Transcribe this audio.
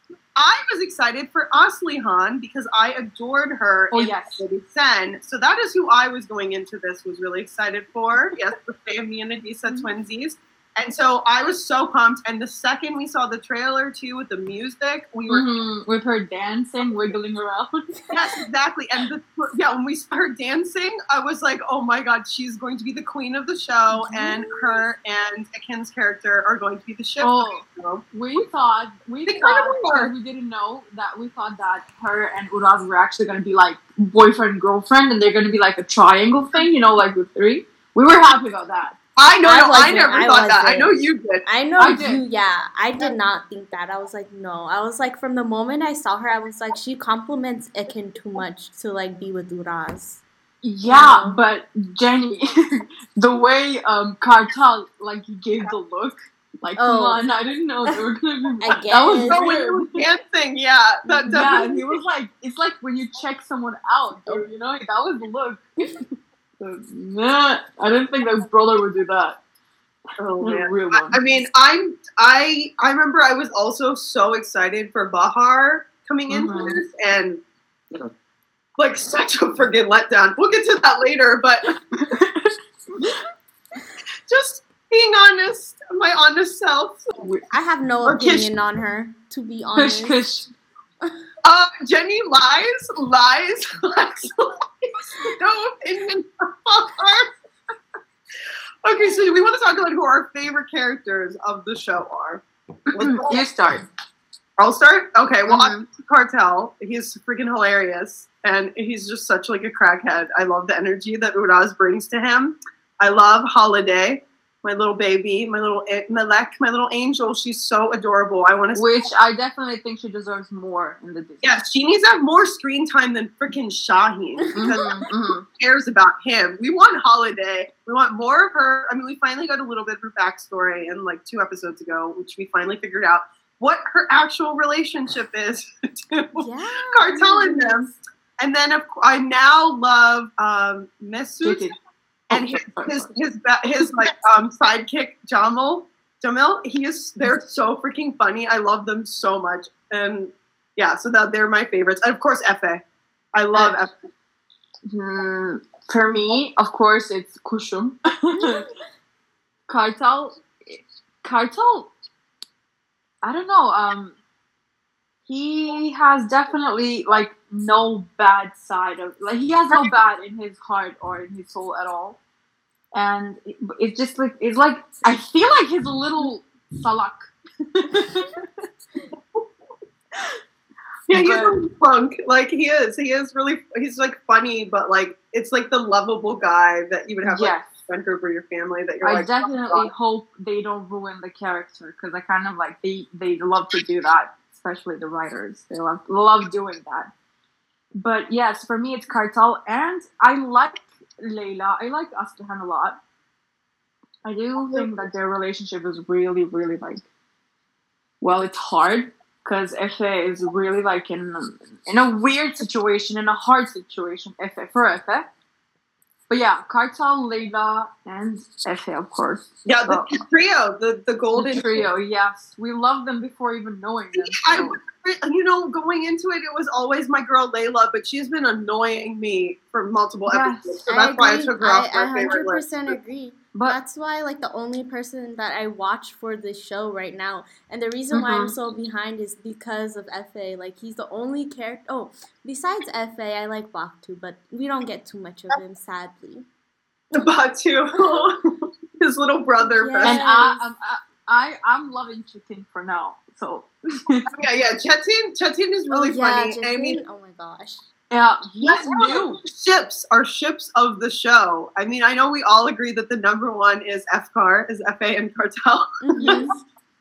I was excited for Aslihan because I adored her Oh, in yes. Lady Sen. So that is who I was going into this was really excited for. Yes, the Faye and Adisa Mhm. twinsies. And so I was so pumped. And the second we saw the trailer too with the music, we were Mhm, With her dancing, wiggling around. yes, exactly. And the, yeah, when we saw her dancing, I was like, oh my god, she's going to be the queen of the show, and her and Akin's character are going to be the ship. Oh. So, We thought we thought we didn't know that we thought that her and Uraz were actually gonna be like boyfriend girlfriend, and they're gonna be like a triangle thing, you know, like with three. We were happy about that. I know, I no, I never I thought that. I know you did. I know I did. you, yeah. I did not think that. I was like, no. I was like, from the moment I saw her, I was like, she compliments Akin too much to like be with Uraz. Yeah, but Jenny, the way um Kartal like he gave the look, like come Oh. on, I didn't know they were gonna be. I that was guess. Oh, when weird. you were dancing, yeah. That yeah, definitely. he was like, it's like when you check someone out, or, you know, that was the look. So, nah, I didn't think that brother would do that. Oh, man. I. I mean, I'm I I remember I was also so excited for Bahar coming into Mhm. this, and like such a friggin' letdown. We'll get to that later, but just being honest, my honest self. I have no Or Kish- opinion on her, to be Kush, honest. kush. Uh, Jenny lies, lies, lies, lies. No opinion okay, so we want to talk about who our favorite characters of the show are. Let's. You start. I'll start. Okay, well, Mhm. I'm Kartal. He's freaking hilarious, and he's just such like a crackhead. I love the energy that Uraz brings to him. I love Holiday, my little baby, my little a- Malek, my little angel. She's so adorable. I want to. Which I definitely think she deserves more in the dizi. Yes, she needs to have more screen time than freaking Shaheen because Mhm, mhm. who cares about him? We want Holiday. We want more of her. I mean, we finally got a little bit of her backstory in like two episodes ago, which we finally figured out what her actual relationship is to Yeah. Kartal and them. And then of, I now love um, Mesut. JK. and Oh, his his his, his like um sidekick Jamil Jamil he is they're so freaking funny. I love them so much, and yeah, so that they're my favorites. And of course, Efe. I love Uh, Efe. Hmm, for me, of course, it's Kushum. Kartal, Kartal. I don't know. Um, he has definitely like no bad side of like he has no bad in his heart or in his soul at all, and it, it's just like it's like I feel like he's a little salak. Yeah, he's a punk. Like he is. He is really. He's like funny, but like it's like the lovable guy that you would have like yes. a friend group or your family that you're I like. oh definitely hope they don't ruin the character because I kind of like they they love to do that, especially the writers. They love love doing that. But yes, for me it's Kartal, and I like Layla. I like Aslihan a lot. I do think that their relationship is really, really like. Well, it's hard because Efe is really like in in a weird situation, in a hard situation. Efe for Efe. But yeah, Kartal, Layla, and Efe, of course. Yeah, the trio, the the golden the trio, yes. We love them before even knowing them. So- you know, going into it, it was always my girl Layla, but she's been annoying me for multiple Yes. episodes. So that's why I took her off I, my favorite list. 100% agree. but That's why, like, the only person that I watch for this show right now, and the reason why I'm Mhm. so behind is because of Efe. Like, he's the only character. Oh, besides Efe, I like Bach too, but we don't get too much of him, sadly. Batu, his little brother. Yeah. and I, I'm, I, I, I'm loving Chetin for now. So Yeah, yeah. Chetin, Chetin is really oh, yeah, funny. I mean, oh my gosh. yeah, he's new. ships are ships of the show. I mean, I know we all agree that the number one is FCAR, is Efe and Kartal. Mhm.